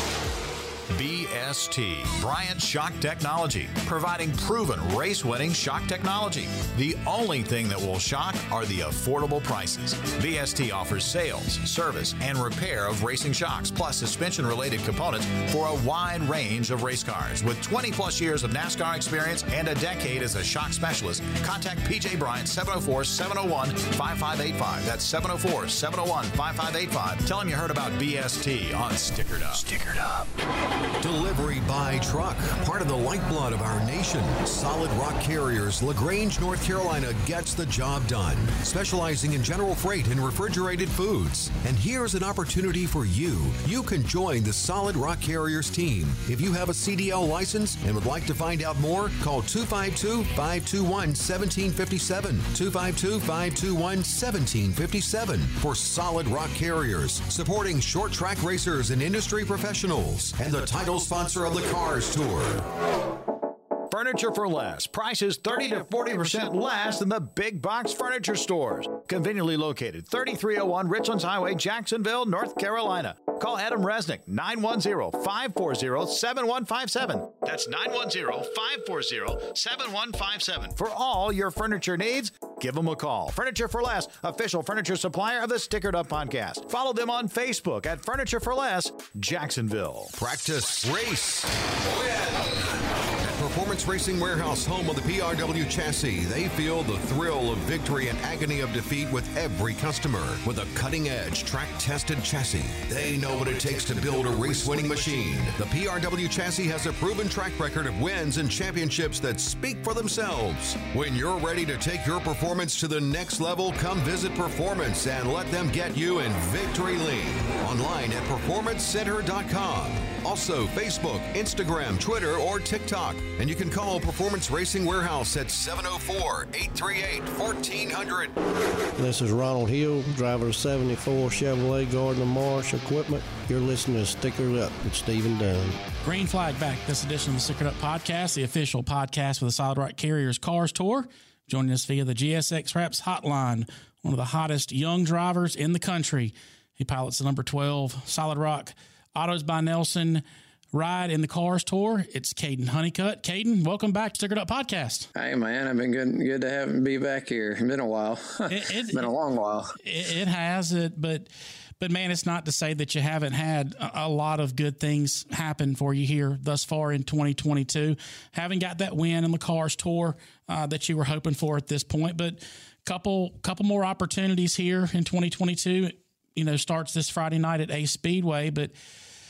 BST, Bryant Shock Technology, providing proven race winning shock technology. The only thing that will shock are the affordable prices. BST offers sales, service, and repair of racing shocks, plus suspension related components for a wide range of race cars. With 20 plus years of NASCAR experience and a decade as a shock specialist, contact PJ Bryant 704 701 5585. That's 704 701 5585. Tell him you heard about BST on Stickered Up. Stickered Up. Delivery by truck, part of the lifeblood of our nation. Solid Rock Carriers, LaGrange, North Carolina gets the job done, specializing in general freight and refrigerated foods. And here's an opportunity for you. You can join the Solid Rock Carriers team. If you have a CDL license and would like to find out more, call 252 521 1757. 252 521 1757 for Solid Rock Carriers, supporting short track racers and industry professionals, and the title sponsor of the Cars Tour. Furniture for less. Prices 30 to 40% less than the big box furniture stores. Conveniently located 3301 Richlands Highway, Jacksonville, North Carolina. Call Adam Resnick 910-540-7157. That's 910-540-7157. For all your furniture needs, give them a call. Furniture for Less, official furniture supplier of the Stickered Up podcast. Follow them on Facebook at Furniture for Less Jacksonville. Practice, race, win. Performance Racing Warehouse, home of the PRW chassis, they feel the thrill of victory and agony of defeat with every customer. With a cutting edge, track tested chassis, they know what it takes to build a race winning machine. The PRW chassis has a proven track record of wins and championships that speak for themselves. When you're ready to take your performance to the next level, come visit Performance and let them get you in victory lane. Online at performancecenter.com. Also, Facebook, Instagram, Twitter, or TikTok. And you can call Performance Racing Warehouse at 704 838 1400. This is Ronald Hill, driver of 74 Chevrolet Gardner Marsh Equipment. You're listening to Stickered Up with Stephen Dunn. Green flag back this edition of the Stickered Up Podcast, the official podcast for the Solid Rock Carriers Cars Tour. Joining us via the GSX Wraps Hotline, one of the hottest young drivers in the country. He pilots the number 12 Solid Rock Autos by Nelson ride in the cars tour. It's Kaden Honeycutt. Kaden, welcome back to Stickered Up Podcast. Hey man, I've been good good to have be back here. It's been a while. It, has been a long while. It, it, has it, but but man, it's not to say that you haven't had a, a, lot of good things happen for you here thus far in 2022. Haven't got that win in the cars tour uh, that you were hoping for at this point, but couple couple more opportunities here in 2022. You know, starts this Friday night at Ace Speedway, but